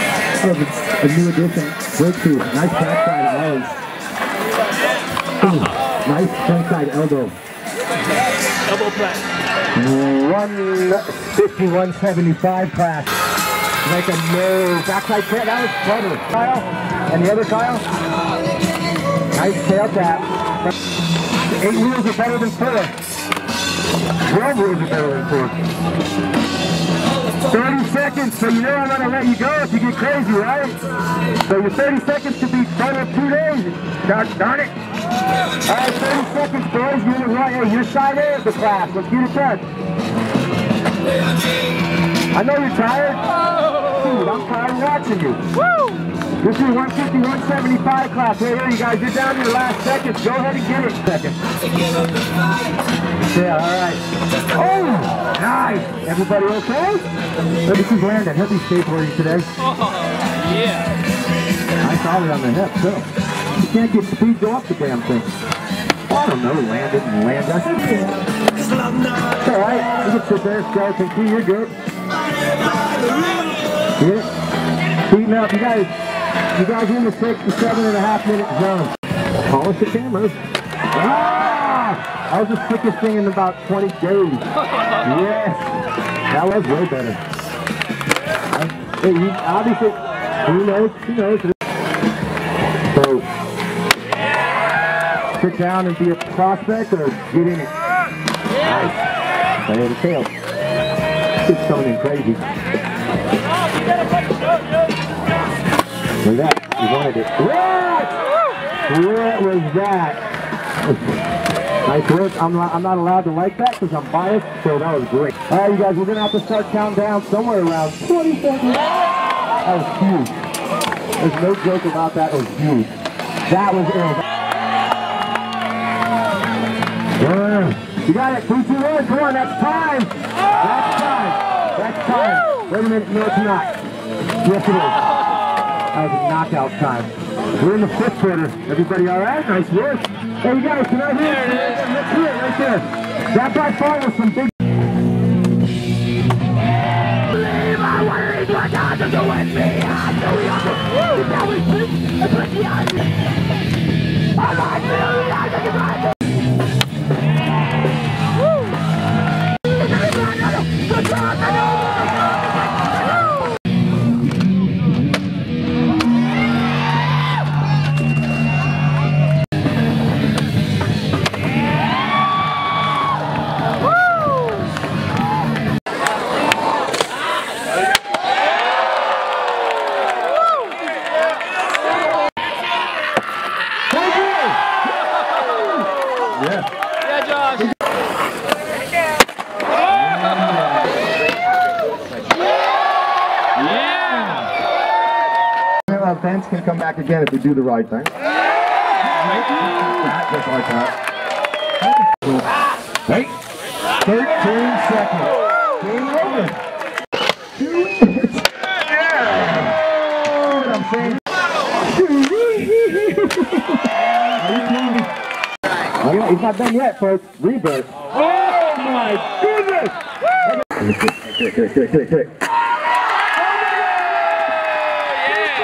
a, new addition. Breakthrough. Nice backside of Ooh, ah, nice front side elbow. Double play. 150, 175 class. Make a no backside tail. That was clever. Kyle. And the other Kyle. Nice tail tap. Eight wheels are better than four. Twelve wheels are better than four. 30 seconds, so you know I'm gonna let you go if you get crazy, right? So your 30 seconds could be done two days. God darn it. All right, 30 seconds, boys. You're the right. Hey, your side A of the class. Let's get it done. I know you're tired. Dude, I'm tired watching you. Woo! This is 150, 175 class. Hey, here, you guys. You're down to your last seconds. Go ahead and get it. Second. Yeah, all right. Oh, nice. Everybody okay? This is Landon. He'll be skateboarding today. Oh, yeah. Nice ollie on the hip, too. You can't get speed go up the damn thing. I don't know, Landon and Landon. It's all right. You can sit there, skeleton key. You're good. Get it? Beating up. You guys, you guys in the six to seven and a half minute zone. Polish the cameras. Ah! That was the sickest thing in about 20 days. Yes. That was way better. Hey, you, obviously, who knows? Who knows? So, sit down and be a prospect or get in it? Nice. Play the tail. It's coming in crazy. Look at that. He wanted it. What? What was that? Nice work. I'm not, I'm not allowed to like that because I'm biased, so that was great. All right, you guys, we're going to have to start counting down somewhere around 20 seconds. That was huge. There's no joke about that. It was huge. That was ill. You got it. Three, two, one. Come on, that's time. That's time. That's time. Wait a minute. No, it's not. Yes, it is. That was a knockout time. We're in the fifth quarter. Everybody all right? Nice work. Hey, you guys, can I hear it? Let's hear it right there. That by far was some big... Thank Uh, can come back again if we do the right thing. Just like that. Hey, 13 seconds. Game over. Yeah. Oh, yeah, he's not done yet, folks. Rebirth. Oh my goodness! Kick, kick, kick, kick, kick. Yeah.